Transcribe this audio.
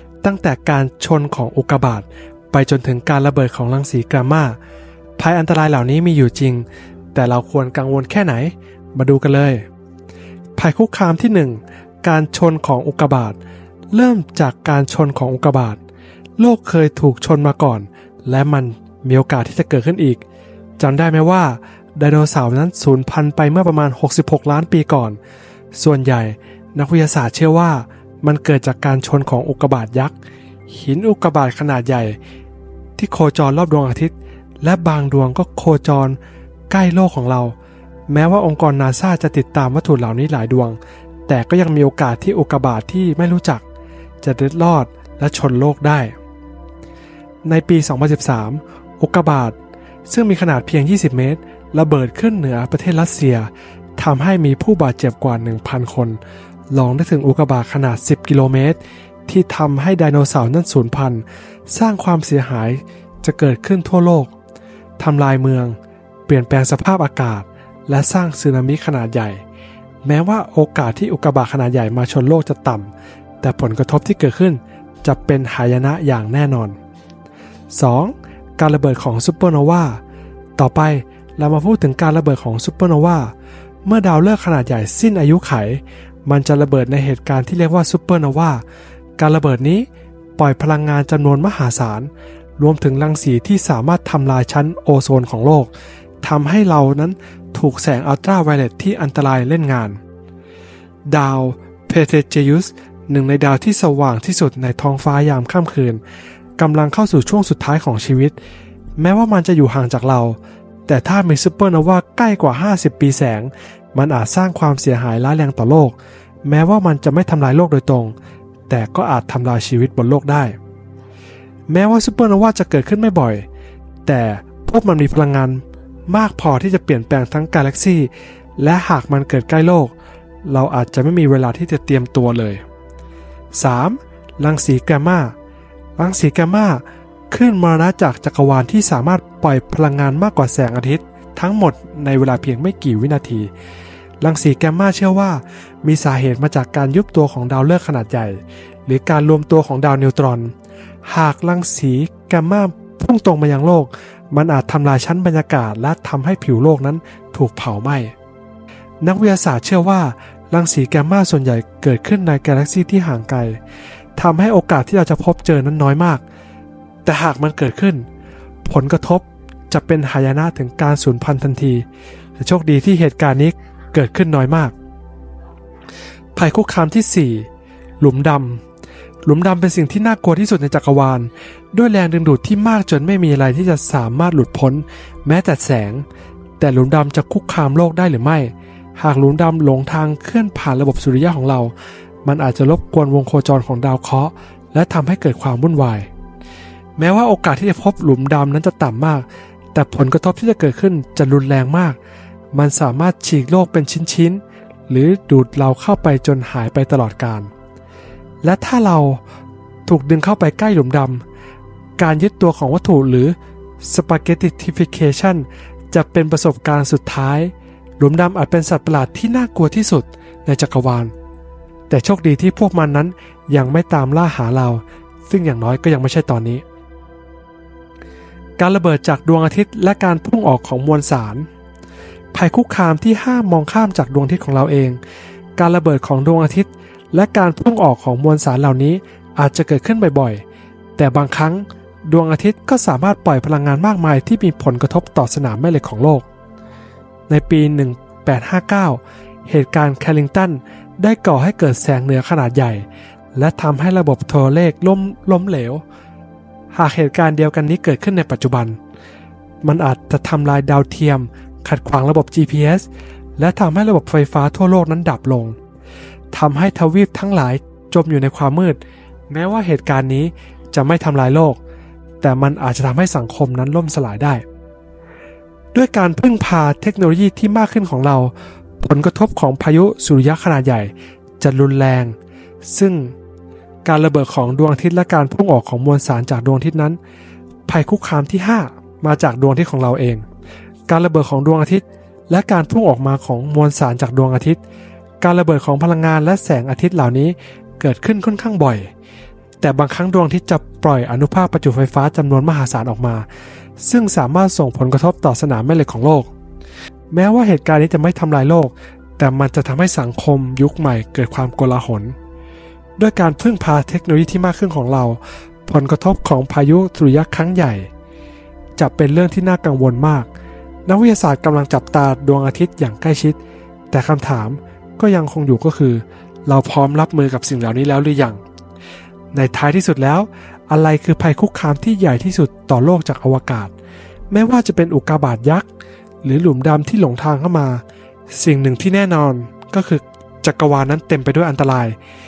ตั้งแต่การชนของอุกกาบาตไปจนถึงการระเบิดของรังสีกามาภัยอันตรายเหล่านี้มีอยู่จริง แต่เราควรกังวลแค่ไหน มาดูกันเลย ภัยคุกคามที่ 1 การชนของอุกกาบาตเริ่มจากการชนของอุกกาบาตโลกเคยถูกชนมาก่อน และมันมีโอกาสที่จะเกิดขึ้นอีกจำได้ไหมว่าไดโนเสาร์นั้นสูญพันธุ์ไปเมื่อประมาณ 66 ล้านปีก่อน ส่วนใหญ่นักวิทยาศาสตร์เชื่อว่ามันเกิดจากการชนของอุกกาบาตยักษ์ หินอุกกาบาตขนาดใหญ่ ที่โคจรรอบดวงอาทิตย์ และบางดวงก็โคจร ใกล้โลกของเรา แม้ว่าองค์กรนาซาจะติดตามวัตถุเหล่านี้หลายดวง แต่ก็ยังมีโอกาสที่อุกกาบาตที่ไม่รู้จัก จะเด็ดรอดและชนโลกได้ ในปี 2013 อุกกาบาตซึ่งมีขนาดเพียง 20 เมตร ระเบิดขึ้นเหนือประเทศรัสเซียทำให้มีผู้บาดเจ็บกว่า 1,000 คนลองได้ถึงอุกกาบาตขนาด 10 กิโลเมตร ที่ทำให้ไดโนเสาร์นั้นสูญพันธุ์ สร้างความเสียหายจะเกิดขึ้นทั่วโลกทำลายเมือง เปลี่ยนแปลงสภาพอากาศ และสร้างสึนามิขนาดใหญ่ แม้ว่าโอกาสที่อุกกาบาตขนาดใหญ่มาชนโลกจะต่ำแต่ผลกระทบที่เกิดขึ้นจะเป็นหายนะอย่างแน่นอน 2. การระเบิดของซูเปอร์โนวา ต่อไปเรามาพูดถึงการระเบิดของซูเปอร์โนวา เมื่อดาวฤกษ์ขนาดใหญ่สิ้นอายุไข มันจะระเบิดในเหตุการณ์ที่เรียกว่าซูเปอร์โนวา การระเบิดนี้ปล่อยพลังงานจำนวนมหาศาล รวมถึงรังสีที่สามารถทำลายชั้นโอโซนของโลก ทำให้เรานั้นถูกแสงอัลตราไวโอเลตที่อันตรายเล่นงาน ดาวเพเทเจยุสหนึ่งในดาวที่สว่างที่สุดในท้องฟ้ายามค่ำคืน กำลังเข้าสู่ช่วงสุดท้ายของชีวิต แม้ว่ามันจะอยู่ห่างจากเรา แต่ถ้ามีซูเปอร์โนวาใกล้กว่า 50 ปีแสง มันอาจสร้างความเสียหายร้ายแรงต่อโลก แม้ว่ามันจะไม่ทำลายโลกโดยตรง แต่ก็อาจทำลายชีวิตบนโลกได้ แม้ว่าซูเปอร์โนวาจะเกิดขึ้นไม่บ่อย แต่พวกมันมีพลังงานมากพอที่จะเปลี่ยนแปลงทั้งกาแล็กซีและหากมันเกิดใกล้โลก เราอาจจะไม่มีเวลาที่จะเตรียมตัวเลย 3. รังสีแกมมา รังสีแกมมาขึ้นมรณะจากจักรวาลที่สามารถปล่อยพลังงานมากกว่าแสงอาทิตย์ ทั้งหมดในเวลาเพียงไม่กี่วินาที รังสีแกมมาเชื่อว่า มีสาเหตุมาจากการยุบตัวของดาวฤกษ์ขนาดใหญ่ หรือการรวมตัวของดาวนิวตรอน หากรังสีแกมมาพุ่งตรงมายังโลก มันอาจทำลายชั้นบรรยากาศและทำให้ผิวโลกนั้นถูกเผาไหม้นักวิทยาศาสตร์เชื่อว่ารังสีแกมมาส่วนใหญ่เกิดขึ้นในกาแล็กซีที่ห่างไกล ทำให้โอกาสที่เราจะพบเจอนั้นน้อยมาก แต่หากมันเกิดขึ้น ผลกระทบจะเป็นหายนะถึงการสูญพันธุ์ทันที แต่โชคดีที่เหตุการณ์นี้เกิดขึ้นน้อยมาก ภัยคุกคามที่ 4 หลุมดำหลุมดำเป็นสิ่งที่น่ากลัวที่สุดในจักรวาล ด้วยแรงดึงดูดที่มากจนไม่มีอะไรที่จะสามารถหลุดพ้น แม้แต่แสง แต่หลุมดำจะคุกคามโลกได้หรือไม่ หากหลุมดำหลงทางเคลื่อนผ่านระบบสุริยะของเรา มันอาจจะรบกวนวงโคจรของดาวเคราะห์และทำให้เกิดความวุ่นวาย แม้ว่าโอกาสที่จะพบหลุมดำนั้นจะต่ำมาก แต่ผลกระทบที่จะเกิดขึ้นจะรุนแรงมาก มันสามารถฉีกโลกเป็นชิ้นๆ หรือดูดเราเข้าไปจนหายไปตลอดกาล และถ้าเราถูกดึงเข้าไปใกล้หลุมดำ การยึดตัวของวัตถุหรือ spaghettification จะเป็นประสบการณ์สุดท้าย หลุมดำอาจเป็นสัตว์ประหลาดที่น่ากลัวที่สุดในจักรวาล แต่โชคดีที่พวกมันนั้นยังไม่ตามล่าหาเรา ซึ่งอย่างน้อยก็ยังไม่ใช่ตอนนี้ การระเบิดจากดวงอาทิตย์และการพุ่งออกของมวลสาร ภัยคุกคามที่ห้ามมองข้ามจากดวงอาทิตย์ของเราเอง การระเบิดของดวงอาทิตย์ และการพุ่งออกของมวลสารเหล่านี้อาจจะเกิดขึ้นบ่อยๆ แต่บางครั้งดวงอาทิตย์ก็สามารถปล่อยพลังงานมากมายที่มีผลกระทบต่อสนามแม่เหล็กของโลก ในปี 1859 เหตุการณ์แคลิงตัน ได้ก่อให้เกิดแสงเหนือขนาดใหญ่ และทำให้ระบบโทรเลขล้มล้มเหลว หากเหตุการณ์เดียวกันนี้เกิดขึ้นในปัจจุบัน มันอาจจะทำลายดาวเทียม ขัดขวางระบบ GPS และทำให้ระบบไฟฟ้าทั่วโลกนั้นดับลงทำให้ทวีปทั้งหลายจมอยู่ในความมืด แม้ว่าเหตุการณ์นี้จะไม่ทำลายโลก แต่มันอาจจะทำให้สังคมนั้นล่มสลายได้ ด้วยการพึ่งพาเทคโนโลยีที่มากขึ้นของเรา ผลกระทบของพายุสุริยะขนาดใหญ่จะรุนแรง ซึ่งการระเบิดของดวงอาทิตย์และการพุ่งออกของมวลสารจากดวงอาทิตย์นั้น ภัยคุกคามที่ 5 มาจากดวงอาทิตย์ของเราเอง การระเบิดของดวงอาทิตย์ และการพุ่งออกมาของมวลสารจากดวงอาทิตย์ การระเบิดของพลังงานและแสงอาทิตย์เหล่านี้เกิดขึ้นค่อนข้างบ่อย แต่บางครั้งดวงอาทิตย์จะปล่อยอนุภาคประจุไฟฟ้าจำนวนมหาศาลออกมา ซึ่งสามารถส่งผลกระทบต่อสนามแม่เหล็กของโลก แม้ว่าเหตุการณ์นี้จะไม่ทำลายโลก แต่มันจะทำให้สังคมยุคใหม่เกิดความโกลาหล ด้วยการพึ่งพาเทคโนโลยีที่มากขึ้นของเรา ผลกระทบของพายุสุริยะครั้งใหญ่ จะเป็นเรื่องที่น่ากังวลมาก นักวิทยาศาสตร์กำลังจับตาดวงอาทิตย์อย่างใกล้ชิด แต่คำถามก็ยังคงอยู่ก็คือ เราพร้อมรับมือกับสิ่งเหล่านี้แล้วหรือยัง ในท้ายที่สุดแล้ว อะไรคือภัยคุกคามที่ใหญ่ที่สุดต่อโลกจากอวกาศไม่ว่าจะเป็นอุกกาบาตยักษ์ หรือหลุมดำที่หลงทางเข้ามา สิ่งหนึ่งที่แน่นอนก็คือจักรวาลนั้นเต็มไปด้วยอันตราย